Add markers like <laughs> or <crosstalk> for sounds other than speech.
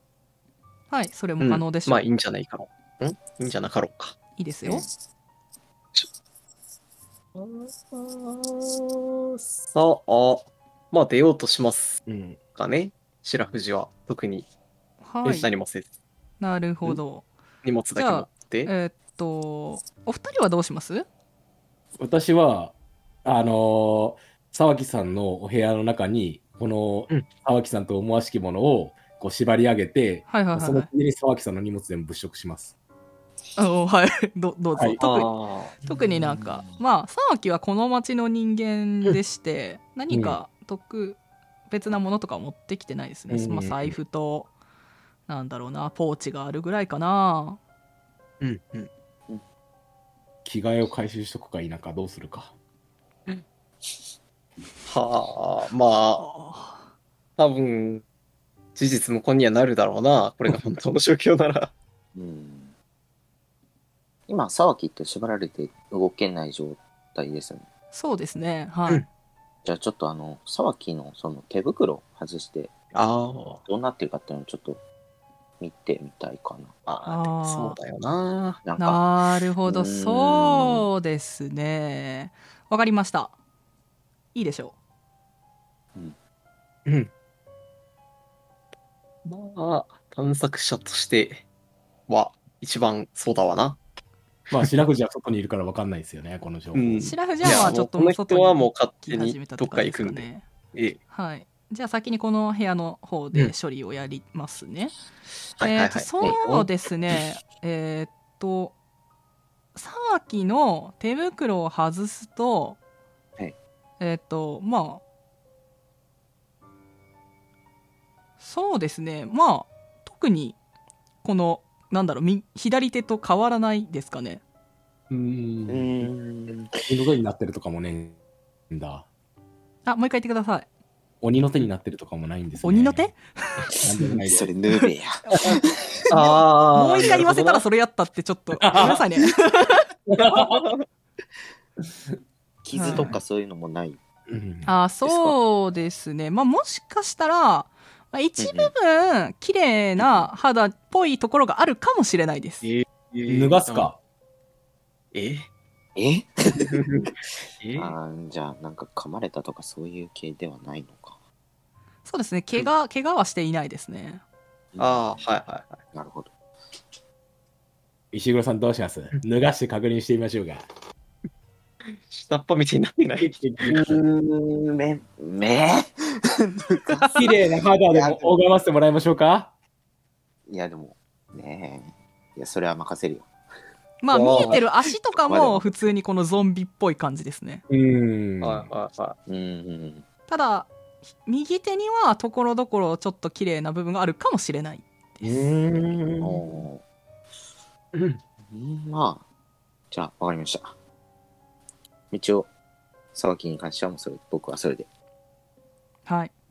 はい、それうもん可能でしょう。まあ、いいいんじゃないかろう。んいいんじゃなかろうか。いですよ。さあ、まあ、出ようとしますうん。かね。白藤は、特にはい、何もせず。なるほど。荷物だけ持って。えっ、と、お二人はどうします私は、あの沢木さんのお部屋の中に、このうん沢木さんと思わしきものをこう縛り上げて、はいはいはいそはのい。上に沢木さんの荷物全部物色します。おはい、 <laughs> どどうぞ。はい特にあ特になんかまあ沢木はこの町の人間でして、何か特別なものとかは持ってきてないですね、うんまあ、財布となんだろうなポーチがあるぐらいかなーうんうん。着替えを回収しとくか否かどうする <laughs> か。はあ、まあ、あ多分、事実無根にはなるだろうな。これが本当の状況なら。うん、今、沢木って縛られて動けない状態ですよね。そうですねはい、うんじゃあちょっとあの、沢木のその手袋を外して、ああ。どうなってるかっていうのをちょっと見てみたいかな。ああ、であーもそうだよな。なんか、なるほうどーんそうですねわかりましたいいでしょうん。まあ、探索者としては、一番そうだわな。まあ、白藤は外にいるから分かんないですよね、この情報。うんう白藤いやはまあもうちょっとこの外人はもうに勝手行き始にめたどっ感かじ行ですくかんで。ねええはいじゃあ先にこの部屋の方うんで処理をやりますね、はいはいえはーい。とそうですね、えーっと、沢木の手袋を外すと、はいえーっと、まあ、そうですね、まあ、特に、この、なんだろう、み左手と変わらないですかね。う。うんん。鬼の手になってるとかもね、んだ。あ、もう一回言ってください。鬼の手になってるとかもないんです、ね。鬼の手なんでも <laughs> ないですそれヌーベや。ああ。もう一回言わせたらそそれやったって、ちょっと、ごめんなさいね。傷とかそういうのもない。うんあそうですね、まあ、もしかしたら、まあ、一部分綺麗な肌っぽいところがあるかもしれないです、え脱がす。か。えええあーじゃあ、なんか噛まれたとかそういう系ではないのか。そうですね怪我怪我はしていないですねああ、はいはいはい。なるほど。石黒さんどうします脱がして確認してみましょうか。下っ端みたいになってない。うーめ、め <laughs> 綺麗な肌でも拝ませてもらいましょうか。いや、でも、ねえ。いや、それは任せるよ。まあおー見えてる足とかまあでもも普通にこのゾンビっぽい感じですねうーん。はいはいはうんうん。ただひ右手にはところどころちょっと綺麗な部分があるかもしれないうんおーい。うんうんまあ、じゃあ、わかりました。一応、沢木に関してはもうそれ、僕はそれではい